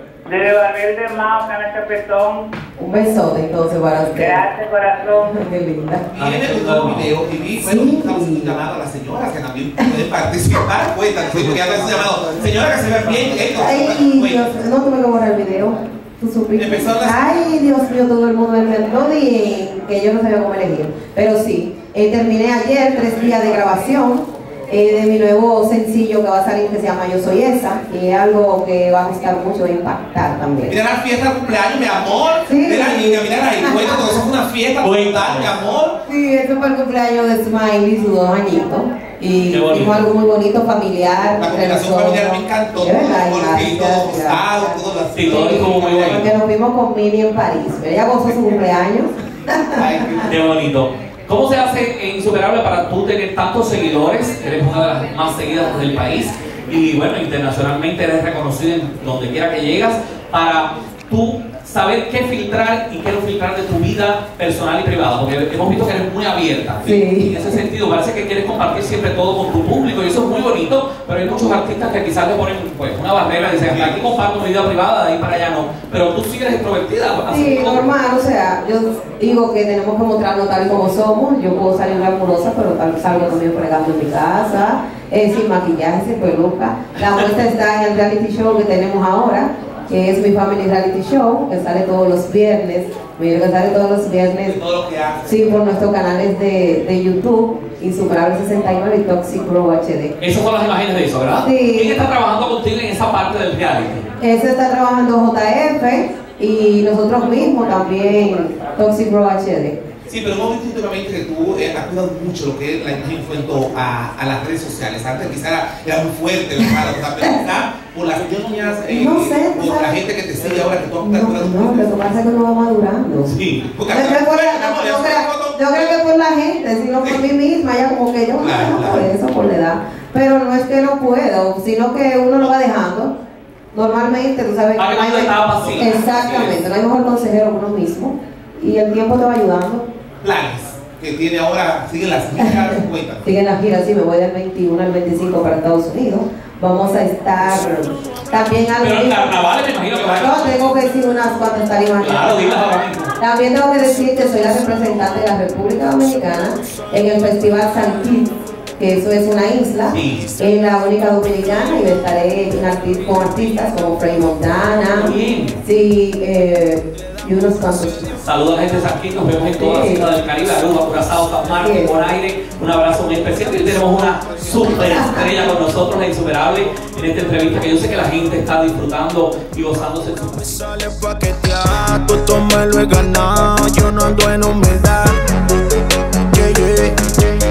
Desde Barril de Mao, Cana Chapetón, Un besote entonces para usted. gracias corazón. Qué linda. Y me gustó el video y vi, bueno, Sí. estamos llamando a las señoras que también pueden participar. Cuéntanos, sí, porque me han llamado. Señora que se ve bien. Ay, Dios, no tuve que borrar el video. ¿Tú supiste? Ay, Dios mío, todo el mundo me no di que yo no sabía cómo elegir. Pero sí, eh, terminé ayer tres días de grabación eh, de mi nuevo sencillo que va a salir que se llama Yo Soy Esa. Y es algo que va a gustar mucho, a impactar también. Mira la fiesta de cumpleaños, mi amor. Sí. Mira, niña, mira ahí. Cuéntanos, eso fue una fiesta brutal, mi amor. Sí, este fue el cumpleaños de Smiley, sus dos añitos. Y Qué bonito. hicimos algo muy bonito, familiar. La nosotros. familiar me encantó. De verdad, Todo gracias, todo todo así. Sí, todo estuvo muy bonito. Porque nos fuimos con Mini en París. Ella gozó su cumpleaños. Ay, Qué bonito. ¿Cómo se hace Insuperable para tú tener tantos seguidores? Eres una de las más seguidas del país y bueno, internacionalmente eres reconocido en donde quiera que llegas para tú saber qué filtrar y qué no filtrar de tu vida personal y privada, porque hemos visto que eres muy abierta. Sí. Y en ese sentido parece que quieres compartir siempre todo con tu público eso es muy bonito, pero hay muchos artistas que quizás le ponen pues, una barrera y dicen, hasta aquí comparto mi vida privada, de ahí para allá no. Pero tú sí eres extrovertida. Sí, normal, o sea, yo digo que tenemos que mostrarnos tal y como somos. Yo puedo salir glamurosa, pero tal, salgo también fregando en mi casa, eh, sin maquillaje, sin peluca. La muestra está en el reality show que tenemos ahora, que es mi Family Reality Show, que sale todos los viernes. Mira, que sale todos los viernes. Todo lo que hace. Sí, por nuestros canales de, de YouTube, Insuperable 69 y Toxic Pro HD. Esas son las imágenes de eso, ¿verdad? Sí. ¿Quién está trabajando contigo en esa parte del reality? Ese está trabajando JF y nosotros mismos también, Toxic Pro HD. Sí, pero hemos visto últimamente que tú eh, has cuidado mucho lo que es la imagen en cuanto a, a las redes sociales. Antes quizá era, muy fuerte, ¿verdad? O sea, pero quizá por las niñas, eh, No sé, por la gente que te sigue ahora, que tú has No, no, lo que pasa es que uno va madurando. Sí, porque Yo creo, por yo creo- que por la gente, sino por mí misma, ya como que yo Claro, no claro. por eso, por la edad. Pero no es que no puedo, sino que uno lo va dejando. Normalmente, tú sabes Ah, que no hay- estaba así. Exactamente, no hay mejor consejero que uno mismo. Y el tiempo te va ayudando. Planes que tiene ahora, siguen las hijas, cuéntanos. Sigue la gira, sí, me voy del 21 al 25 para Estados Unidos. Vamos a estar también algo. Pero en carnaval me imagino que va a No, tengo que decir unas cuantas tarimas. Claro, dila ahora mismo. También tengo que decir que soy la representante de la República Dominicana en el Festival San Kitts, que eso es una isla, en la única dominicana, y estaré con artistas como Frey Montana, sí, eh, y unos cuantos. Saludos a la gente de San Quintín, nos vemos en toda la isla del Caribe, Aruba, Curazao, San Marcos, Sí. Bonaire. Un abrazo muy especial. Y hoy tenemos una super estrella con nosotros, la insuperable, en esta entrevista que yo sé que la gente está disfrutando y gozándose su paquetear, tú lo he ganado, yo no ando en humildad.